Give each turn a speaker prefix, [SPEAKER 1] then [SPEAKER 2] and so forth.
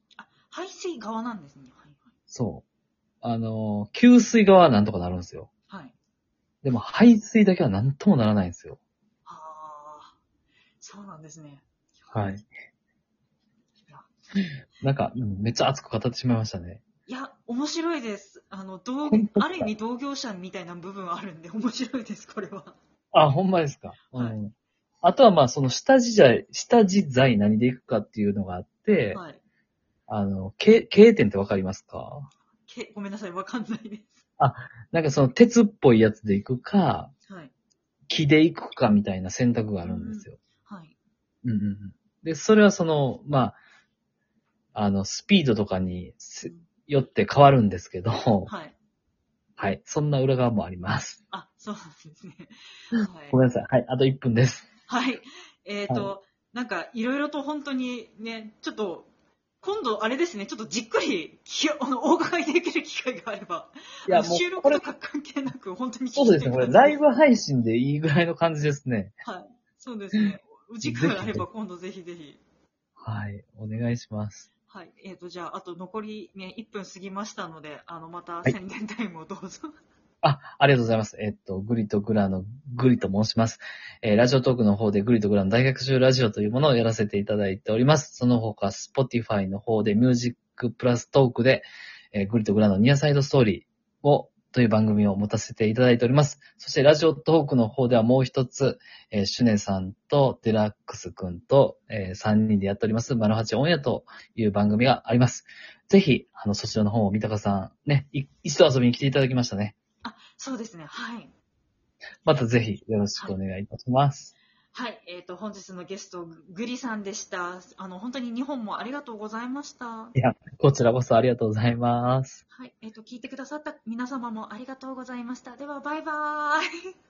[SPEAKER 1] 排水側なんですね。はい
[SPEAKER 2] そう。あの、給水側はなんとかなるんですよ。
[SPEAKER 1] はい。はい。
[SPEAKER 2] でも排水だけはなんともならないんですよ。
[SPEAKER 1] ああ。そうなんですね。
[SPEAKER 2] はい。なんか、うんめっちゃ熱く語ってしまいましたね。
[SPEAKER 1] いや、面白いです。あの、同
[SPEAKER 2] 本当、だ
[SPEAKER 1] ある意味同業者みたいな部分あるんで、面白いです、これは。
[SPEAKER 2] あ、ほんまですか。
[SPEAKER 1] はい
[SPEAKER 2] うん。あとはまあ、その下地材、下地材何でいくかっていうのがあって、
[SPEAKER 1] はい。
[SPEAKER 2] あの、け経点ってわかりますか
[SPEAKER 1] けごめんなさい、わかんないで
[SPEAKER 2] なんかその鉄っぽいやつでいくか、
[SPEAKER 1] す。はい。
[SPEAKER 2] 木でいくかみたいな選択があるんですよ。
[SPEAKER 1] はい。
[SPEAKER 2] うんうんうん。で、それはその、まあ、あの、スピードとかにせよって変わるんですけど、
[SPEAKER 1] はい。
[SPEAKER 2] はい。そんな裏側もあります。
[SPEAKER 1] あ、そうなんですね。はい
[SPEAKER 2] ご。めんなさい。はい。あと1分です。
[SPEAKER 1] はい。えっ、と、なんか、いろいろと本当にね、ちょっと、今度、あれですね、ちょっとじっくり聞き、あの、お伺いできる機会があれば、
[SPEAKER 2] いや、
[SPEAKER 1] あの
[SPEAKER 2] も
[SPEAKER 1] 収
[SPEAKER 2] う、
[SPEAKER 1] 録
[SPEAKER 2] これ
[SPEAKER 1] と、か関係なく、本当に聞
[SPEAKER 2] そう
[SPEAKER 1] い
[SPEAKER 2] で
[SPEAKER 1] て
[SPEAKER 2] すね。
[SPEAKER 1] く
[SPEAKER 2] こ
[SPEAKER 1] だ
[SPEAKER 2] れ、
[SPEAKER 1] さ
[SPEAKER 2] ラ
[SPEAKER 1] い。
[SPEAKER 2] イブ配信でいいぐらいの感じですね。
[SPEAKER 1] はい。そうですね。お時間があれば、今度ぜひぜひ。
[SPEAKER 2] はい。お願いします。
[SPEAKER 1] はい。えっ、と、じゃあ、あと残りね、1分過ぎましたので、あの、また
[SPEAKER 2] い
[SPEAKER 1] 宣伝タイムをどうぞ。
[SPEAKER 2] あ、ありがとうございます。えっと、グリとグラのグリと申します。えーラジオトークの方でグリとグラの大学習ラジオというものをやらせていただいております。その他、Spotify の方でミュージックプラストークで、えーグリとグラのニアサイドストーリーを、という番組を持たせていただいております。そして、ラジオトークの方ではもう一つ、えーシュネさんとデラックスくんと、え3人でやっております、マルハチオンエアという番組があります。ぜひ、あの、そちらの方を三鷹さん、ね、い一度遊びに来ていただきましたね。
[SPEAKER 1] そうですね。はい。
[SPEAKER 2] またぜひよろしくお願いいたします。
[SPEAKER 1] はい。えっ、と、本日のゲスト、グリさんでした。あの、本当に2本もありがとうございました。
[SPEAKER 2] こちらこそありがとうございます。
[SPEAKER 1] はい、えっ、と、聞いてくださった皆様もありがとうございました。では、バイバーイ。